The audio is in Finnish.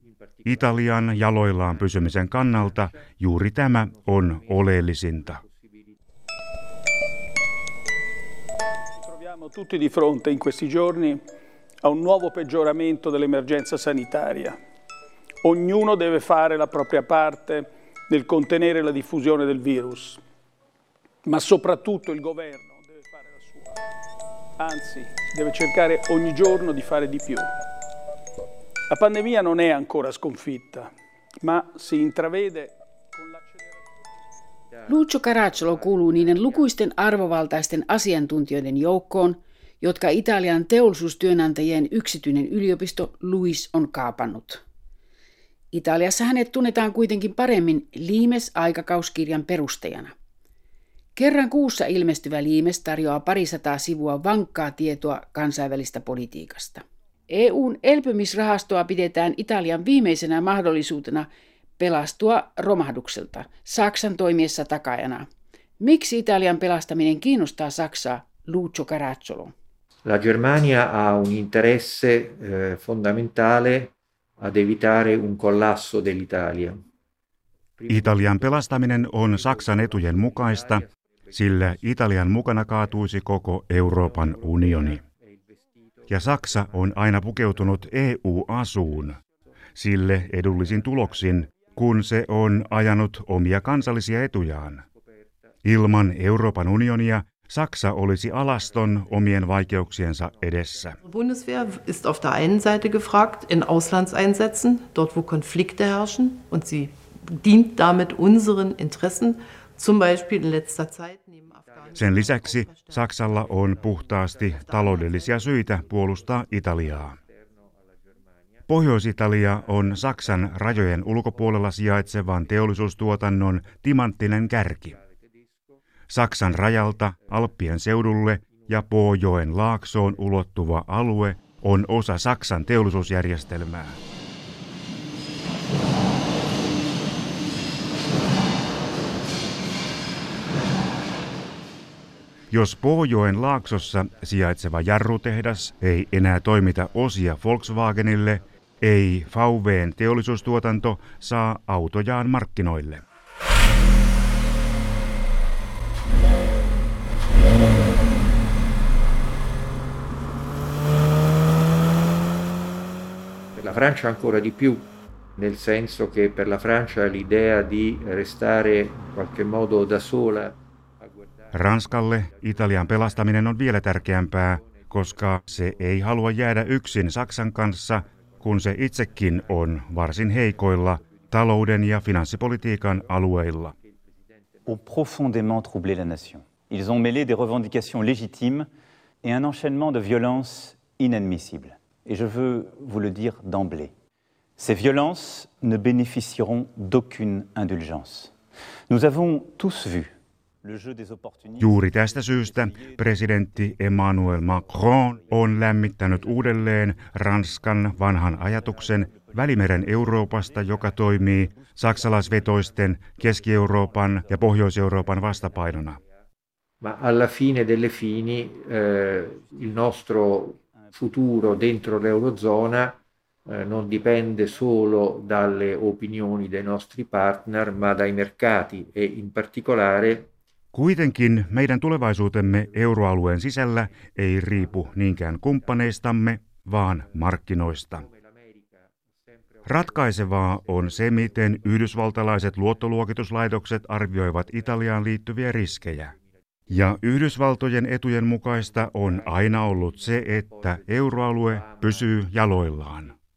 Italian jaloillaan pysymisen kannalta juuri tämä on oleellisinta. Tutti di fronte in questi giorni a un nuovo peggioramento dell'emergenza sanitaria. Ognuno deve fare la propria parte nel contenere la diffusione del virus, ma soprattutto il governo deve fare la sua, anzi deve cercare ogni giorno di fare di più. La pandemia non è ancora sconfitta, ma si intravede Lucio Caracciolo kuuluu niiden lukuisten arvovaltaisten asiantuntijoiden joukkoon, jotka Italian teollisuustyönantajien yksityinen yliopisto Luis on kaapannut. Italiassa hänet tunnetaan kuitenkin paremmin Limes-aikakauskirjan perustajana. Kerran kuussa ilmestyvä liimes tarjoaa parisataa sivua vankkaa tietoa kansainvälistä politiikasta. EUn elpymisrahastoa pidetään Italian viimeisenä mahdollisuutena pelastua romahdukselta Saksan toimiessa takajana. Miksi Italian pelastaminen kiinnostaa Saksaa? Lucio Carazzolo. La Germania ha un interesse eh, fondamentale ad evitare un collasso dell'Italia. Italian pelastaminen on Saksan etujen mukaista, sillä Italian mukana kaatuisi koko Euroopan unioni. Ja Saksa on aina pukeutunut EU-asuun, sille edullisin tuloksin, kun se on ajanut omia kansallisia etujaan. Ilman Euroopan unionia Saksa olisi alaston omien vaikeuksiensa edessä. Bundeswehr ist auf der einen Seite gefragt in Auslandseinsätzen, dort wo Konflikte herrschen und sie dient damit unseren Interessen, zum Beispiel in letzter Zeit neben Sen lisäksi Saksalla on puhtaasti taloudellisia syitä puolustaa Italiaa. Pohjois-Italia on Saksan rajojen ulkopuolella sijaitsevan teollisuustuotannon timanttinen kärki. Saksan rajalta Alppien seudulle ja Poojoen laaksoon ulottuva alue on osa Saksan teollisuusjärjestelmää. Jos Pohjoen laaksossa sijaitseva jarrutehdas ei enää toimita osia Volkswagenille, ei VWn teollisuustuotanto saa autojaan markkinoille. la Francia ancora di più, nel senso che per la Francia l'idea di restare in qualche modo da sola Ranskalle Italian pelastaminen on vielä tärkeämpää, koska se ei halua jäädä yksin Saksan kanssa, kun se itsekin on varsin heikoilla talouden ja finanssipolitiikan alueilla. Ont profondément troublé la nation. Ils ont mêlé des revendications légitimes et un enchaînement de violences inadmissibles. Et je veux vous le dire d'emblée. Ces violences ne bénéficieront d'aucune indulgence. Nous avons tous vu Juuri tästä syystä presidentti Emmanuel Macron on lämmittänyt uudelleen Ranskan vanhan ajatuksen Välimeren Euroopasta, joka toimii saksalaisvetoisten Keski-Euroopan ja Pohjois-Euroopan vastapainona. Ma alla fine delle fini eh, il nostro futuro dentro l'Eurozona eh, non dipende solo dalle opinioni dei nostri partner, ma dai mercati e in particolare Kuitenkin meidän tulevaisuutemme euroalueen sisällä ei riipu niinkään kumppaneistamme, vaan markkinoista. Ratkaisevaa on se, miten yhdysvaltalaiset luottoluokituslaitokset arvioivat Italiaan liittyviä riskejä. Ja Yhdysvaltojen etujen mukaista on aina ollut se, että euroalue pysyy jaloillaan.